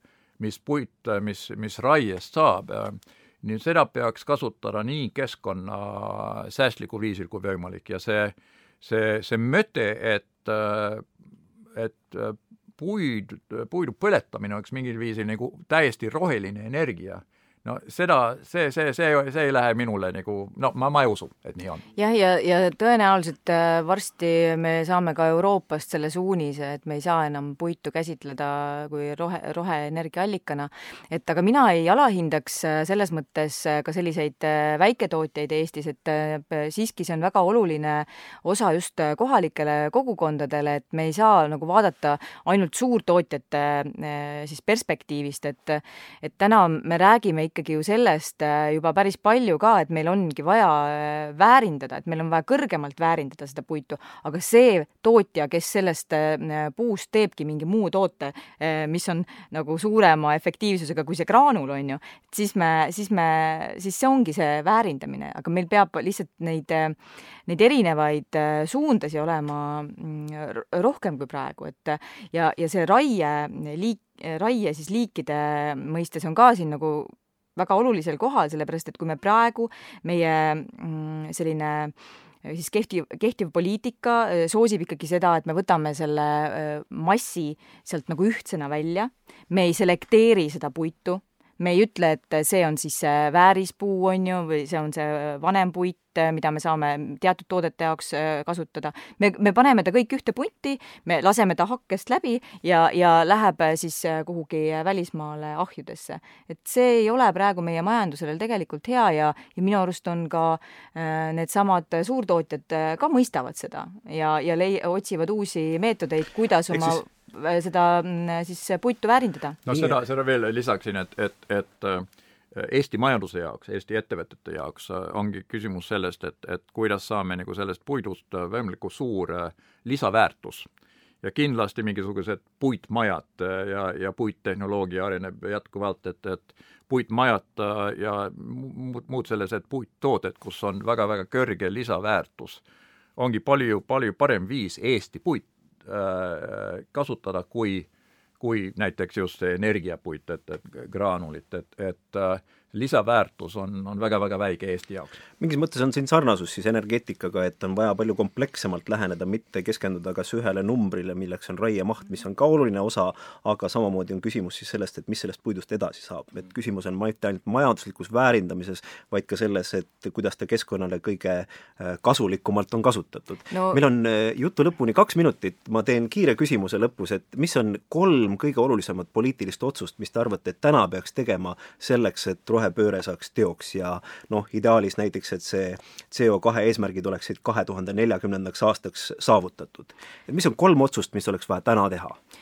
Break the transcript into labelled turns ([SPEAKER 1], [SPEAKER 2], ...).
[SPEAKER 1] mis puit, mis, mis raiest saab äh,, nii seda peaks kasutada nii keskkonnasäästlikul viisil kui võimalik. Ja see, see, see mõte, et, et puid, puidu põletamine oleks mingil viisil nagu täiesti roheline energia no seda, see, see, see, see ei lähe minule nagu, no ma, ma ei usu, et nii on.
[SPEAKER 2] jah, ja, ja, ja tõenäoliselt äh, varsti me saame ka Euroopast selle suunise, et me ei saa enam puitu käsitleda kui rohe, roheenergiaallikana. et aga mina ei alahindaks äh, selles mõttes äh, ka selliseid väiketootjaid Eestis, et siiski see on väga oluline osa just kohalikele kogukondadele, et me ei saa nagu vaadata ainult suurtootjate siis perspektiivist, et et täna me räägime ikkagi ju sellest äh, juba päris palju ka, et meil ongi vaja äh, väärindada, et meil on vaja kõrgemalt väärindada seda puitu, aga see tootja, kes sellest äh, puust teebki mingi muu toote, mis on nagu suurema efektiivsusega kui see graanul, on ju, siis me, siis me, siis see ongi see väärindamine, aga meil peab lihtsalt neid, neid erinevaid suundasi olema mm, rohkem kui praegu, et ja, ja see raie liik, raie siis liikide mõistes on ka siin nagu väga olulisel kohal, sellepärast et kui me praegu, meie mm, selline äh, siis kehtiv, kehtiv poliitika äh, soosib ikkagi seda, et me võtame selle äh, massi sealt nagu ühtsena välja, me ei selekteeri seda puitu, me ei ütle, et see on siis see väärispuu, on ju, või see on see vanem puit, mida me saame teatud toodete jaoks äh, kasutada. me, me paneme ta kõik ühte punti, me laseme ta hakkest läbi ja, ja läheb äh, siis äh, kuhugi välismaale ahjudesse. et see ei ole praegu meie majandusele tegelikult hea ja, ja minu arust on ka needsamad suurtootjad ka mõistavad seda ja, ja lei-, otsivad uusi meetodeid, kuidas oma siis Äh, seda mm, siis puitu väärindada.
[SPEAKER 1] no seda, seda veel lisaksin, et, et, et äh, Eesti majanduse jaoks, Eesti ettevõtete jaoks äh, ongi küsimus sellest, et, et kuidas saame nagu sellest puidust võimalikult suur lisaväärtus. ja kindlasti mingisugused puitmajad äh, ja, ja puittehnoloogia areneb jätkuvalt, et, et puitmajad äh, ja muud, muud sellised puittooted, kus on väga-väga kõrge lisaväärtus, ongi palju, palju parem viis Eesti puit äh, kasutada, kui kui näiteks just see energiapuit, et, et graanulit, et, et äh, lisaväärtus on, on väga-väga väike Eesti jaoks.
[SPEAKER 3] mingis mõttes on siin sarnasus siis energeetikaga, et on vaja palju komplekssemalt läheneda, mitte keskenduda kas ühele numbrile, milleks on raiemaht, mis on ka oluline osa, aga samamoodi on küsimus siis sellest, et mis sellest puidust edasi saab. et küsimus on mitte ainult majanduslikus väärindamises, vaid ka selles, et kuidas ta keskkonnale kõige äh, kasulikumalt on kasutatud no.... meil on äh, jutu lõpuni kaks minutit, ma teen kiire küsimuse lõpus, et mis on kolm kõige olulisemat poliitilist otsust, mis te arvate, et täna peaks tegema selleks, et rohepööre saaks teoks ja noh, ideaalis näiteks, et see CO2 eesmärgid oleksid kahe tuhande neljakümnendaks aastaks saavutatud. mis on kolm otsust, mis oleks vaja täna teha?